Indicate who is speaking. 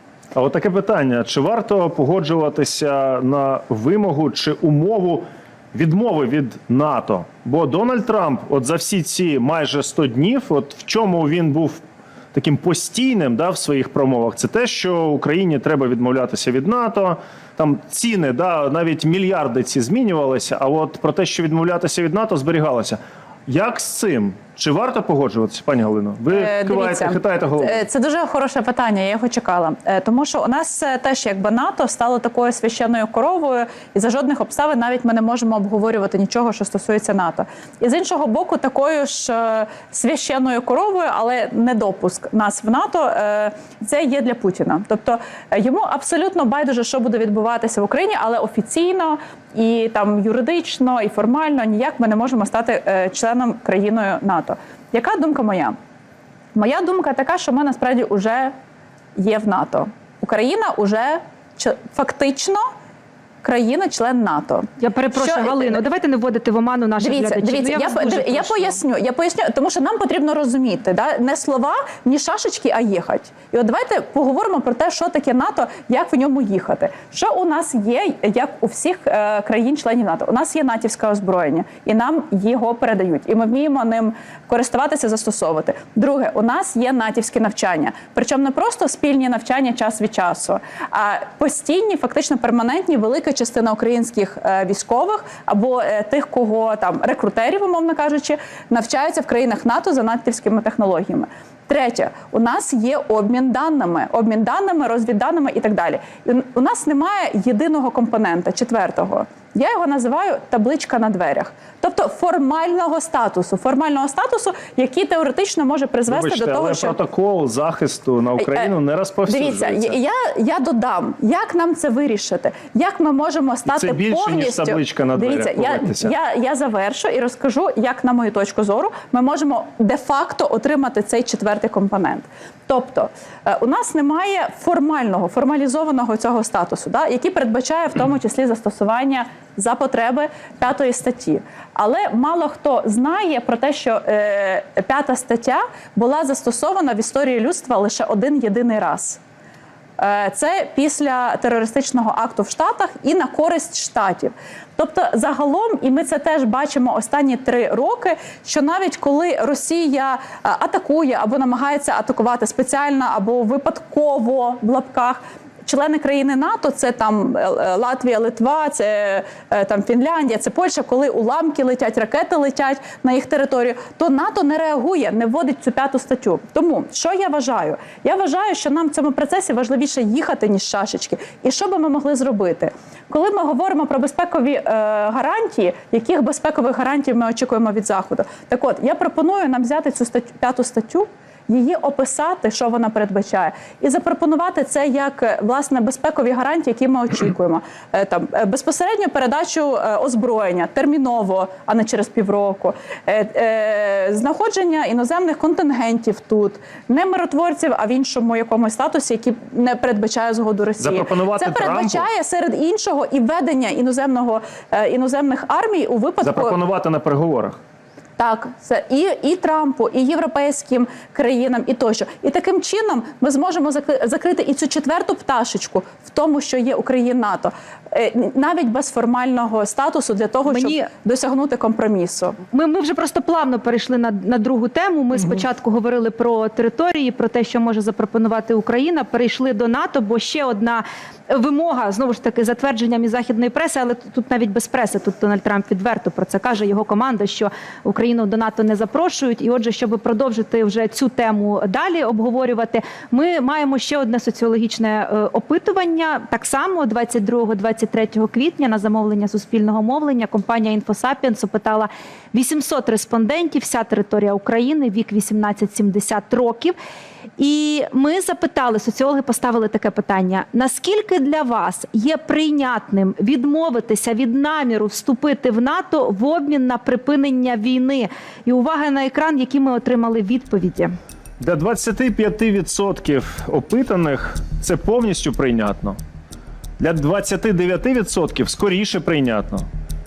Speaker 1: А от таке питання: чи варто погоджуватися на вимогу чи умову відмови від НАТО? Бо Дональд Трамп, от за всі ці майже 100 днів, от в чому він був таким постійним да, в своїх промовах, це те, що Україні треба відмовлятися від НАТО. Там ціни, да, навіть мільярди ці змінювалися. А от про те, що відмовлятися від НАТО, зберігалося. Як з цим? Чи варто погоджуватися, пані Галино? Ви
Speaker 2: Е,
Speaker 1: киваєте, хитаєте головою.
Speaker 2: е, Це дуже хороше питання. Я його чекала. Е, Тому що у нас е, теж якби НАТО стало такою священною коровою, і за жодних обставин навіть ми не можемо обговорювати нічого, що стосується НАТО. І з іншого боку, такою ж священною коровою, але недопуск нас в НАТО це є для Путіна. Тобто йому абсолютно байдуже, що буде відбуватися в Україні, але офіційно і там юридично, і формально ніяк ми не можемо стати членом країною НАТО. Яка думка моя? Моя думка така, що ми насправді вже є в НАТО. Україна вже фактично країна-член НАТО.
Speaker 3: Я перепрошую,
Speaker 2: Що-
Speaker 3: Галино, давайте не вводити в оману наших
Speaker 2: Дивіться,
Speaker 3: глядачів.
Speaker 2: дивіться,
Speaker 3: Ну,
Speaker 2: я, по- я поясню, я поясню, тому що нам потрібно розуміти, да? не слова, ні шашечки, а їхати. І от давайте поговоримо про те, що таке НАТО, як в ньому їхати. Що у нас є, як у всіх е, країн-членів НАТО? У нас є натівське озброєння, і нам його передають, і ми вміємо ним користуватися, застосовувати. Друге, у нас є натівські навчання, причому не просто спільні навчання час від часу, а постійні, фактично перманентні, велика частина українських е, військових або е, тих, кого там рекрутерів, умовно кажучи, навчаються в країнах НАТО за натівськими технологіями. Третє, у нас є обмін даними, обмін даними, розвідданими і так далі. І у нас немає єдиного компонента, четвертого. Я його називаю табличка на дверях, тобто формального статусу, формального статусу, який теоретично може призвести
Speaker 1: Вибачте,
Speaker 2: до того,
Speaker 1: але
Speaker 2: що
Speaker 1: протокол захисту на Україну
Speaker 2: Е,
Speaker 1: не розповсюджується.
Speaker 2: я, я, я додам, як нам це вирішити, як ми можемо стати
Speaker 1: це більше, ніж табличка на дверях,
Speaker 2: Дивіться, я, я, я завершу і розкажу, як на мою точку зору, ми можемо де-факто отримати цей четвертий компонент. Тобто, е, у нас немає формального, формалізованого цього статусу, да, який передбачає в тому числі застосування за потреби п'ятої статті. Але мало хто знає про те, що е, п'ята стаття була застосована в історії людства лише один єдиний раз. Е, Це після терористичного акту в Штатах і на користь штатів. Тобто, загалом, і ми це теж бачимо останні три роки. Що навіть коли Росія е, атакує або намагається атакувати спеціально або випадково в лапках. Члени країни НАТО це там е, е, Латвія, Литва, це е, там Фінляндія, це Польща. Коли уламки летять, ракети летять на їх територію, то НАТО не реагує, не вводить цю п'яту статтю. Тому що я вважаю? Я вважаю, що нам в цьому процесі важливіше їхати ніж шашечки. І що би ми могли зробити? Коли ми говоримо про безпекові е, гарантії, яких безпекових гарантій ми очікуємо від заходу? Так от я пропоную нам взяти цю статтю п'яту статтю її описати, що вона передбачає, і запропонувати це як е, власне безпекові гарантії, які ми очікуємо. Е, Там е, безпосередньо передачу озброєння терміново, а не через півроку, знаходження іноземних контингентів тут, не миротворців, а в іншому якомусь статусі, який не передбачає згоду Росії.
Speaker 1: Запропонувати
Speaker 2: це передбачає серед іншого і ведення іноземного іноземних армій у випадку
Speaker 1: Запропонувати на переговорах.
Speaker 2: Так, і, і Трампу, і європейським країнам, і тощо. І таким чином ми зможемо закри- закрити і цю четверту пташечку в тому, що є Україна НАТО. Е, навіть без формального статусу для того,
Speaker 3: Мені-
Speaker 2: щоб досягнути компромісу.
Speaker 3: Ми, ми вже просто плавно перейшли на, на другу тему. Ми спочатку говорили про території, про те, що може запропонувати Україна. Перейшли до НАТО, бо ще одна вимога знову ж таки затвердженням і західної преси, але тут- тут навіть без преси. Тут Дональд Трамп відверто про це каже. Його команда, що Україну до НАТО не запрошують. І отже, щоб продовжити вже цю тему далі обговорювати, ми маємо ще одне соціологічне е, опитування. Так само 22-23 квітня на замовлення суспільного мовлення компанія Інфосапіенс опитала 800 респондентів, вся територія України, вік 18-70 років. І ми запитали, соціологи поставили таке питання: наскільки для вас є прийнятним відмовитися від наміру вступити в НАТО в обмін на припинення війни? І увага на екран, які ми отримали відповіді.
Speaker 1: Для 25% опитаних це повністю прийнятно. Для 29% скоріше прийнятно.